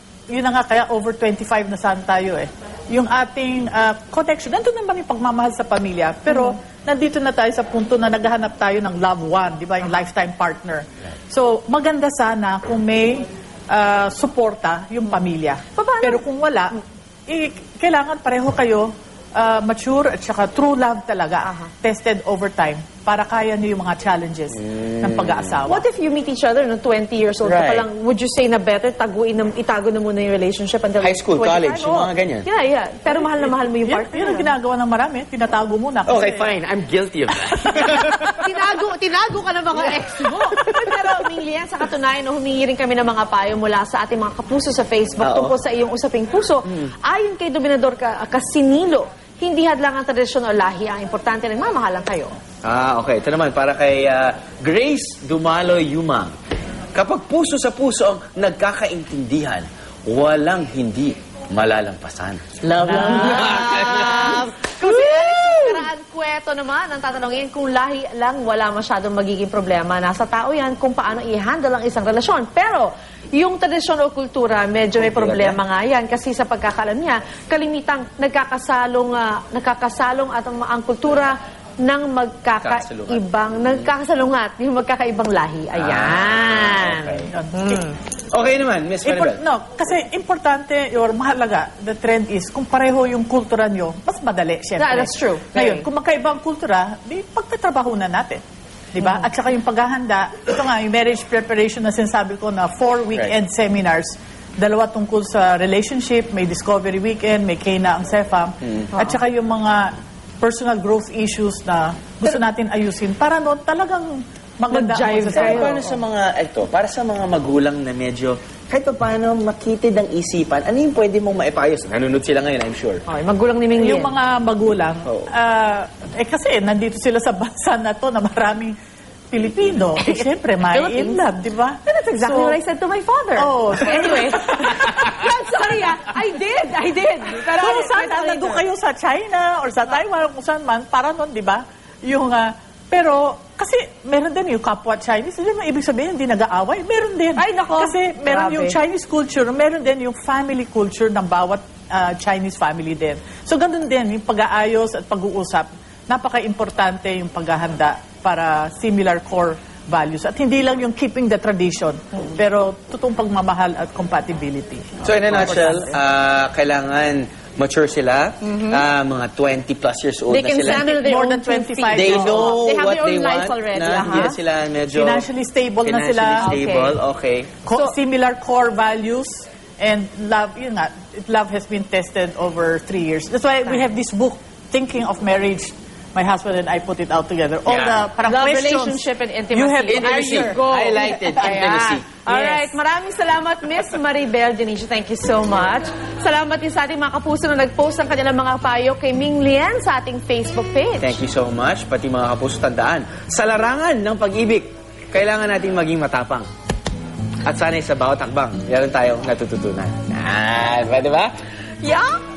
yun na nga kaya over 25 na saan tayo eh. Yung ating ah, connection, nandun naman yung pagmamahal sa pamilya. Pero nandito na tayo sa punto na naghahanap tayo ng love one, di ba? Yung lifetime partner. So, maganda sana kung may ah, suporta yung pamilya. Paano? Pero kung wala, eh, kailangan pareho kayo ah, mature at saka true love talaga. Tested over time para kaya niyo yung mga challenges ng pag-aasawa. What if you meet each other no 20 years old ka Right. pa lang, would you say na better taguin na, itago na muna yung relationship until High school, 25? college, yung Oo. mga ganyan. Yeah, yeah. Pero mahal na mahal mo yung Yan, partner. yan ang ginagawa ng marami. Tinatago muna. Kasi, Okay, fine. I'm guilty of that. tinago, tinago ka ng mga ex mo. Pero humingi yan sa katunayan, no, humingi rin kami ng mga payo mula sa ating mga kapuso sa Facebook Oo. tungkol sa iyong usaping puso. Ayon kay Dominador ka, Casinilo, hindi hadlang ang tradisyon o lahi ang importante rin mamahalan kayo. ah, okay. Ito naman, para kay ah, Grace Dumalo Yumang. Kapag puso sa puso ang nagkakaintindihan, walang hindi malalampasan. Love, Ah, Alex Cueto naman ang tatanungin kung lahi lang wala masyadong magiging problema. Nasa tao yan kung paano i-handle ang isang relasyon. Pero yung tradisyon o kultura, medyo may problema nga yan. Kasi sa pagkakalam niya, kalimitang nagkakasalong, ah, nagkakasalong at ang, ang kultura ng magkakaibang, nagkakasalungat, yung magkakaibang lahi. Ayan. okay. Yun. Okay naman, Miss Impor- Maribel. no, kasi importante or mahalaga, the trend is, kung pareho yung kultura nyo, mas madali, syempre. Yeah, that's true. Ngayon, kung magkaiba ang kultura, di pagtatrabaho na natin. Di ba? At saka yung paghahanda, ito nga, yung marriage preparation na sinasabi ko na four weekend seminars, dalawa tungkol sa relationship, may discovery weekend, may Kena ang CEFAM, at saka yung mga personal growth issues na gusto natin ayusin para noon talagang Mag-jive. Pero paano sa mga, ito, para sa mga magulang na medyo, kahit pa paano makitid ang isipan, ano yung pwede mong maipayos? Nanonood sila ngayon, I'm sure. Okay, magulang ni Ming Yung mga magulang, Oo. ah, eh kasi nandito sila sa bansa na to na maraming Pilipino. Eh, syempre, may in love, di ba? That's exactly So, what I said to my father. Oh, so anyway. I'm sorry ah. I did. I did. Pero So, wait, sana nandun kayo sa China or sa Taiwan, kung saan man, para nun, di ba? Yung, ah, pero, kasi meron din yung kapwa Chinese, hindi mo ibig sabihin hindi nag-aaway, meron din. Ay, nako. Kasi meron Grabe. yung Chinese culture, meron din yung family culture ng bawat ah, Chinese family din. So, ganun din, yung pag-aayos at pag-uusap, napaka-importante yung paghahanda para similar core values. At hindi lang yung keeping the tradition, pero totoong pagmamahal at compatibility. So in a nutshell, ah, kailangan mature sila, ah, mga 20 plus years old They na can sila. stand on their More own than two 25 feet. They Oo. know They have what their own they life want. already, na, aha. Hindi na sila medyo... Financially stable na sila. Financially stable, okay. Co- similar core values And love, yun nga, love has been tested over three years. That's why we have this book, Thinking of Marriage. My husband and I put it out together. All Yeah. the parang Love, questions relationship, and intimacy. You have Intimacy. answered. Highlighted. Intimacy. Alright, maraming salamat Miss Maribel Dionisio. Thank you so much. Salamat din sa ating mga kapuso na nag-post ng kanilang mga payo kay Ming Lian sa ating Facebook page. Thank you so much. Pati mga kapuso, tandaan. Sa larangan ng pag-ibig, kailangan natin maging matapang. At sana'y sa bawat hakbang, meron tayong natututunan. Ah, pwede ba? Yeah?